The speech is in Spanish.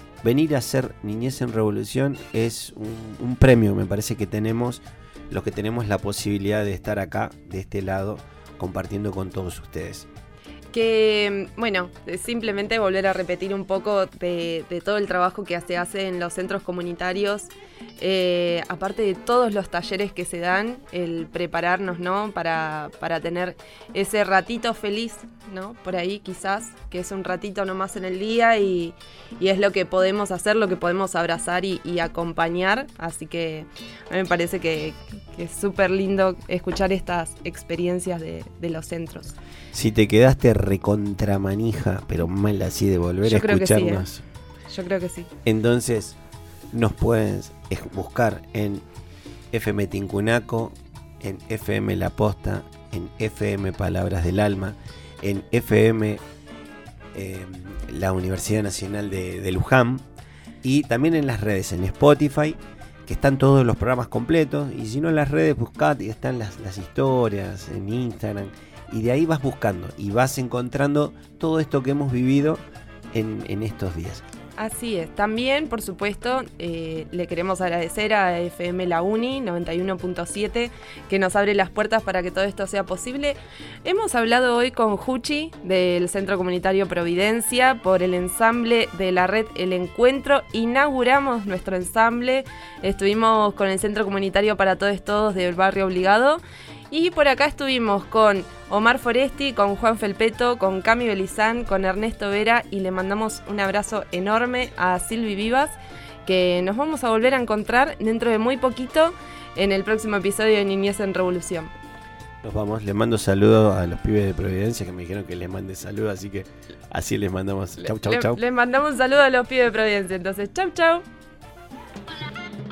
venir a ser Niñez en Revolución es un, un premio, me parece que tenemos los que tenemos la posibilidad de estar acá, de este lado, compartiendo con todos ustedes. Que, bueno, simplemente volver a repetir un poco de, todo el trabajo que se hace en los centros comunitarios, eh, aparte de todos los talleres que se dan, el prepararnos, ¿no? Para, para tener ese ratito feliz, ¿no? Por ahí quizás, que es un ratito nomás en el día y, es lo que podemos hacer, lo que podemos abrazar y, acompañar, así que a mí me parece que, es súper lindo escuchar estas experiencias de los centros. Si te quedaste recontramanija, pero mal así de volver a escucharnos. ¿eh? Yo creo que sí. Entonces, nos puedes buscar en FM Tincunaco, en FM La Posta, en FM Palabras del Alma, en FM em, la Universidad Nacional de, Luján y también en las redes, en Spotify, que están todos los programas completos. Y si no en las redes, buscad y están las historias en Instagram y de ahí vas buscando y vas encontrando todo esto que hemos vivido en, estos días. Así es. También, por supuesto, eh, le queremos agradecer a FM La Uni 91.7 que nos abre las puertas para que todo esto sea posible. Hemos hablado hoy con Juchi del Centro Comunitario Providencia por el ensamble de la red El Encuentro. Inauguramos nuestro ensamble. Estuvimos con el Centro Comunitario para Todos Todos del Barrio Obligado. Y por acá estuvimos con Omar Foresti, con Juan Felpeto, con Cami Belizán, con Ernesto Vera y le mandamos un abrazo enorme a Silvi Vivas, que nos vamos a volver a encontrar dentro de muy poquito en el próximo episodio de Niñez en Revolución. Nos vamos, les mando saludos a los pibes de Providencia que me dijeron que les mande saludos, así que así les mandamos. Chau, chau, chau. Les mandamos un saludo a los pibes de Providencia, entonces, chau, chau.